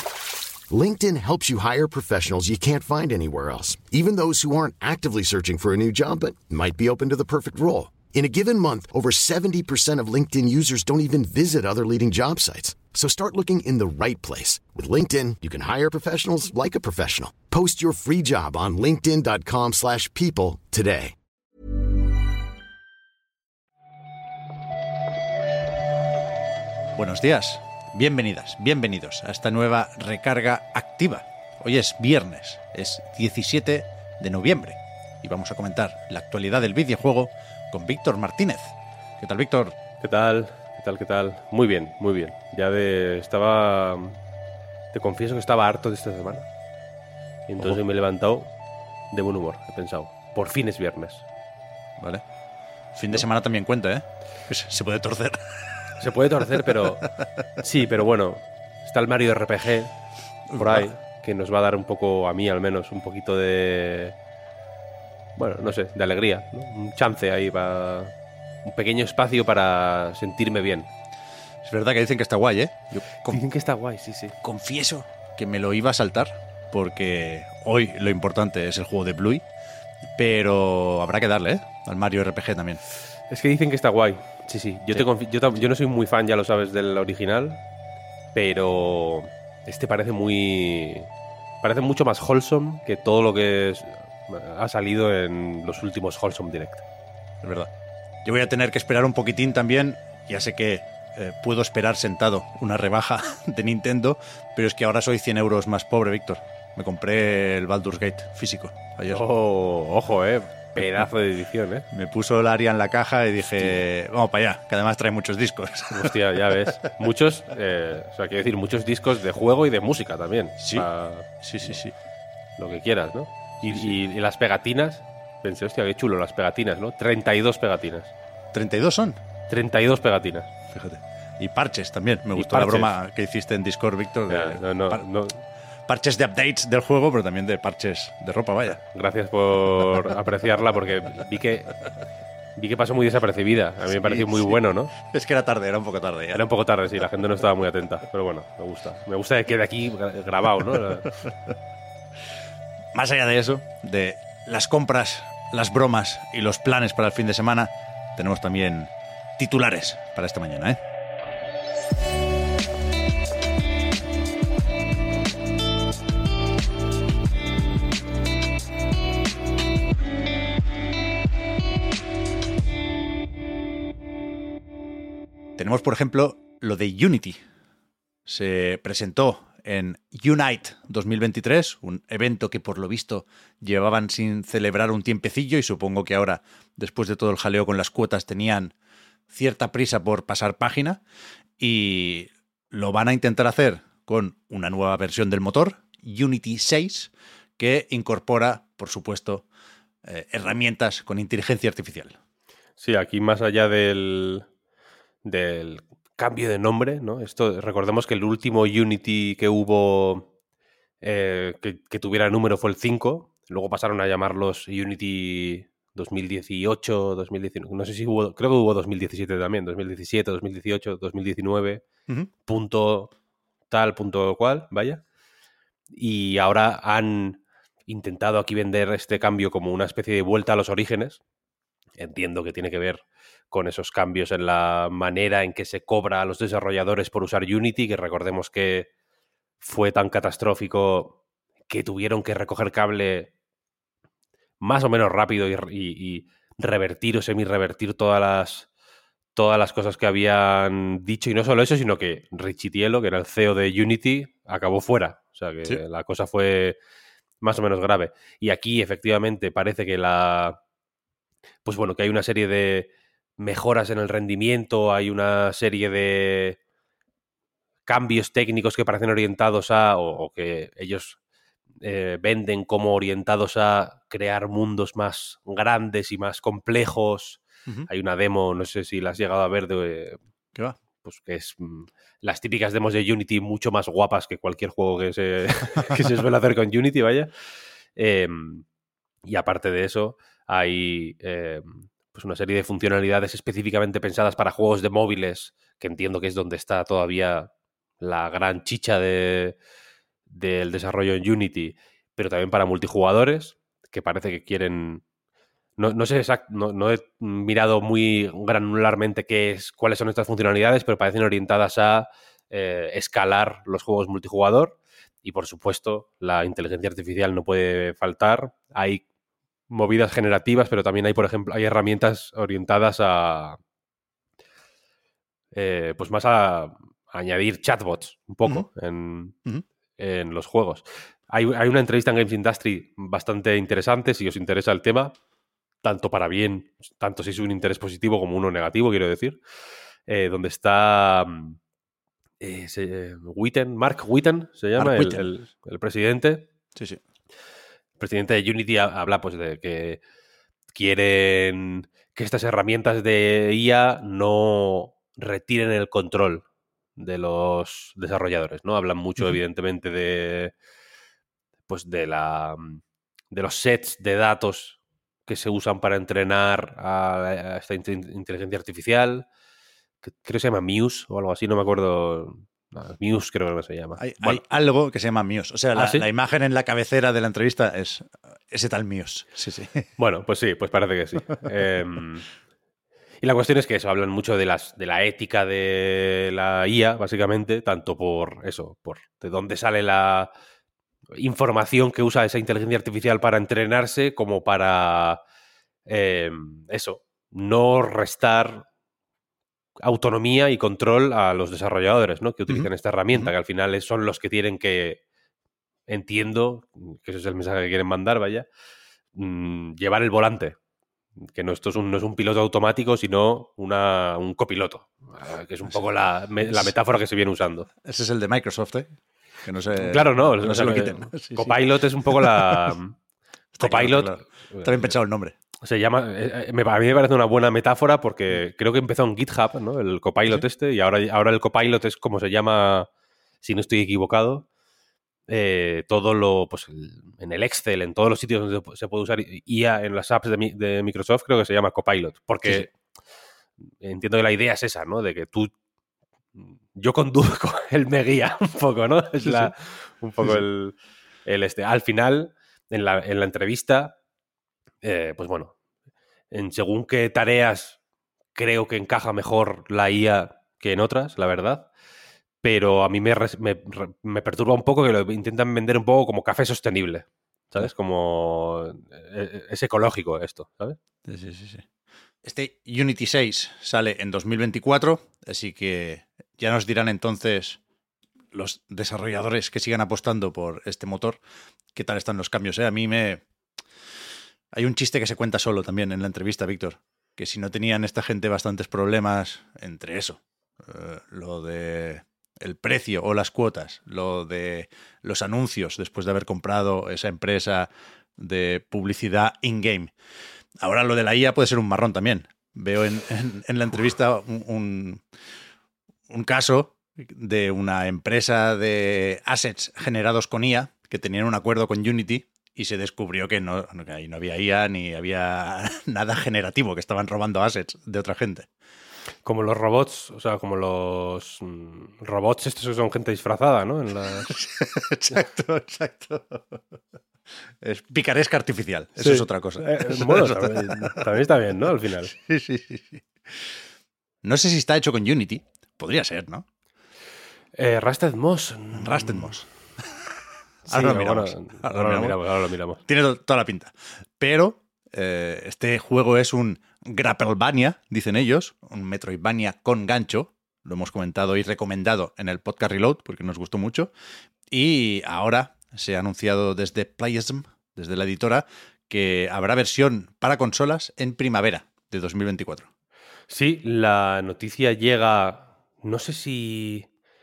LinkedIn helps you hire professionals you can't find anywhere else, even those who aren't actively searching for a new job but might be open to the perfect role. In a given month, over 70% of LinkedIn users don't even visit other leading job sites. So start looking in the right place. With LinkedIn, you can hire professionals like a professional. Post your free job on linkedin.com slash people today. Buenos días, bienvenidas, bienvenidos a esta nueva recarga activa. Hoy es viernes, es 17 de noviembre y vamos a comentar la actualidad del videojuego con Víctor Martínez. ¿Qué tal, Víctor? ¿Qué tal? ¿Qué tal? ¿Qué tal? Muy bien, muy bien. Ya de. Estaba. Te confieso que estaba harto de esta semana. Y entonces Ojo. me he levantado de buen humor. He pensado, por fin es viernes. Vale. Fin de semana también cuenta, ¿eh? Se puede torcer. Se puede torcer, pero. Sí, pero bueno. Está el Mario RPG por ahí, que nos va a dar un poco, a mí al menos, un poquito de. Bueno, no sé, de alegría. ¿no? Un chance ahí para. Un pequeño espacio para sentirme bien. Es verdad que dicen que está guay, ¿eh? Yo Dicen que está guay, sí, sí. confieso que me lo iba a saltar porque hoy lo importante es el juego de Bluey, pero habrá que darle, ¿eh? Al Mario RPG también. Es que dicen que está guay. Sí, sí. Yo, Sí. Te yo, yo no soy muy fan, ya lo sabes, del original. Pero este parece muy. Parece mucho más wholesome que todo lo que es- ha salido en los últimos Wholesome Direct. Es verdad. Yo voy a tener que esperar un poquitín también. Ya sé que eh, puedo esperar sentado una rebaja de Nintendo, pero es que ahora soy 100 euros más pobre, Víctor. Me compré el Baldur's Gate físico ayer. Oh, ojo, eh. Pedazo de edición, eh. Me puso el Aria en la caja y dije, vamos para allá, que además trae muchos discos. Hostia, ya ves. Muchos, eh, o sea, quiero decir, muchos discos de juego y de música también. Sí. Sí, sí, sí. lo que quieras, ¿no? Y, las pegatinas. Pensé, hostia, qué chulo, las pegatinas, ¿no? 32 pegatinas. 32 son. 32 pegatinas. Fíjate. Y parches también. Me Y gustó la broma que hiciste en Discord, Víctor. no, no. Parches de updates del juego, pero también de parches de ropa, vaya. Gracias por apreciarla porque vi que vi que pasó muy desapercibida. A mí Sí, me pareció muy sí. bueno, ¿no? Es que era tarde, era un poco tarde ya. Era un poco tarde, sí, la gente no estaba muy atenta. Pero bueno, me gusta. Me gusta que quede aquí gra- grabado, ¿no? Más allá de eso, de las compras, las bromas y los planes para el fin de semana, tenemos también titulares para esta mañana, ¿eh? Tenemos, por ejemplo, lo de Unity. Se presentó en Unite 2023, un evento que por lo visto llevaban sin celebrar un tiempecillo y supongo que ahora, después de todo el jaleo con las cuotas, tenían cierta prisa por pasar página y lo van a intentar hacer con una nueva versión del motor, Unity 6, que incorpora, por supuesto, eh, herramientas con inteligencia artificial. Sí, aquí más allá del, del cambio de nombre, ¿no? Esto, recordemos que el último Unity que hubo eh, que, que tuviera número fue el 5. Luego pasaron a llamarlos Unity 2018, 2019. No sé si hubo, creo que hubo 2017 también, 2017, 2018, 2019, punto tal, punto cual, vaya. Y ahora han intentado aquí vender este cambio como una especie de vuelta a los orígenes. Entiendo que tiene que ver con esos cambios en la manera en que se cobra a los desarrolladores por usar Unity, que recordemos que fue tan catastrófico que tuvieron que recoger cable más o menos rápido y, y- y revertir o semi-revertir todas las, todas las cosas que habían dicho. Y no solo eso, sino que Richitielo, que era el CEO de Unity, acabó fuera. O sea que Sí. la cosa fue más o menos grave. Y aquí, efectivamente, parece que la. Pues bueno, que hay una serie de mejoras en el rendimiento, hay una serie de cambios técnicos que parecen orientados a, o, o que ellos eh, venden como orientados a crear mundos más grandes y más complejos. Hay una demo, no sé si la has llegado a ver, de, ¿Qué va? pues que es mm, las típicas demos de Unity mucho más guapas que cualquier juego que se, que se suele hacer con Unity, vaya. Em, y aparte de eso, hay eh, pues una serie de funcionalidades específicamente pensadas para juegos de móviles, que entiendo que es donde está todavía la gran chicha de, del desarrollo en Unity, pero también para multijugadores, que parece que quieren... No, sé exacto, no, he mirado muy granularmente qué es, cuáles son estas funcionalidades, pero parecen orientadas a eh, escalar los juegos multijugador. Y por supuesto, la inteligencia artificial no puede faltar. Hay movidas generativas, pero también hay, por ejemplo, hay herramientas orientadas a. Eh, pues más a, añadir chatbots un poco en, en, los juegos. Hay, hay, una entrevista en Games Industry bastante interesante, si os interesa el tema, tanto para bien, tanto si es un interés positivo como uno negativo, quiero decir, eh, donde está eh, Witten, Mark Witten, se llama, el, el, presidente. Sí, sí. Presidente de Unity habla pues de que quieren que estas herramientas de IA no retiren el control de los desarrolladores, ¿no? Hablan mucho, evidentemente, de. Pues de la. de los sets de datos que se usan para entrenar a, esta inteligencia artificial. creo que se llama Muse o algo así, no me acuerdo. Muse creo que se llama. Hay, algo que se llama Muse. O sea, ¿Ah, la, imagen en la cabecera de la entrevista es ese tal Muse. Sí, sí. Bueno, pues sí, pues parece que sí. eh, y la cuestión es que eso, hablan mucho de, las, de la ética de la IA, básicamente, tanto por eso, por de dónde sale la información que usa esa inteligencia artificial para entrenarse, como para em, eso, no restar autonomía y control a los desarrolladores, ¿no? Que utilizan esta herramienta, que al final son los que tienen que, entiendo, que ese es el mensaje que quieren mandar, vaya, mm, llevar el volante que no, esto es un, no es un piloto automático, sino una, un copiloto, ah, que es un poco la, metáfora que se viene usando. Ese es el de Microsoft, ¿eh? Que no se, claro, no, no se lo quiten. Copilot es un poco la... Copilot... Está bien pensado el nombre. Se llama, eh, eh, a mí me parece una buena metáfora porque creo que empezó en GitHub, ¿no? El Copilot este, y ahora, ahora el Copilot es como se llama, si no estoy equivocado, eh, todo lo, pues en el Excel, en todos los sitios donde se puede usar IA en las apps de, Microsoft, creo que se llama Copilot, porque entiendo que la idea es esa, ¿no? De que tú, yo conduzco, él me guía un poco, ¿no? Es la, un poco el, el, este. Al final, en la, en la entrevista, eh, pues bueno, en según qué tareas creo que encaja mejor la IA que en otras, la verdad pero a mí me, me, perturba un poco que lo intentan vender un poco como café sostenible, ¿sabes? Como eh, eh, es ecológico esto, ¿sabes? Sí, sí, sí. Este Unity 6 sale en 2024, así que ya nos dirán entonces los desarrolladores que sigan apostando por este motor qué tal están los cambios. ¿eh? A mí me... Hay un chiste que se cuenta solo también en la entrevista, Víctor, que si no tenían esta gente bastantes problemas entre eso, lo de el precio o las cuotas, lo de los anuncios después de haber comprado esa empresa de publicidad in-game. Ahora lo de la IA puede ser un marrón también. Veo en, la entrevista un, un, caso de una empresa de assets generados con IA que tenían un acuerdo con Unity y se descubrió que no, que ahí no había IA ni había nada generativo, que estaban robando assets de otra gente. Como los robots, o sea, como los mm, robots estos que son gente disfrazada, ¿no? exacto, exacto. Es picaresca artificial, eso es otra cosa. Eh, bueno, también, está bien, ¿no? Al final. Sí, sí, sí, No sé si está hecho con Unity. Podría ser, ¿no? Eh, Rusted Moss. Rusted Moss. Ahora, lo miramos, ahora, lo miramos, Tiene toda la pinta. Pero eh, este juego es un Grapplevania, dicen ellos, un Metroidvania con gancho. Lo hemos comentado y recomendado en el podcast Reload porque nos gustó mucho. Y ahora se ha anunciado desde Playism, desde la editora, que habrá versión para consolas en primavera de 2024. Sí, la noticia llega, no sé si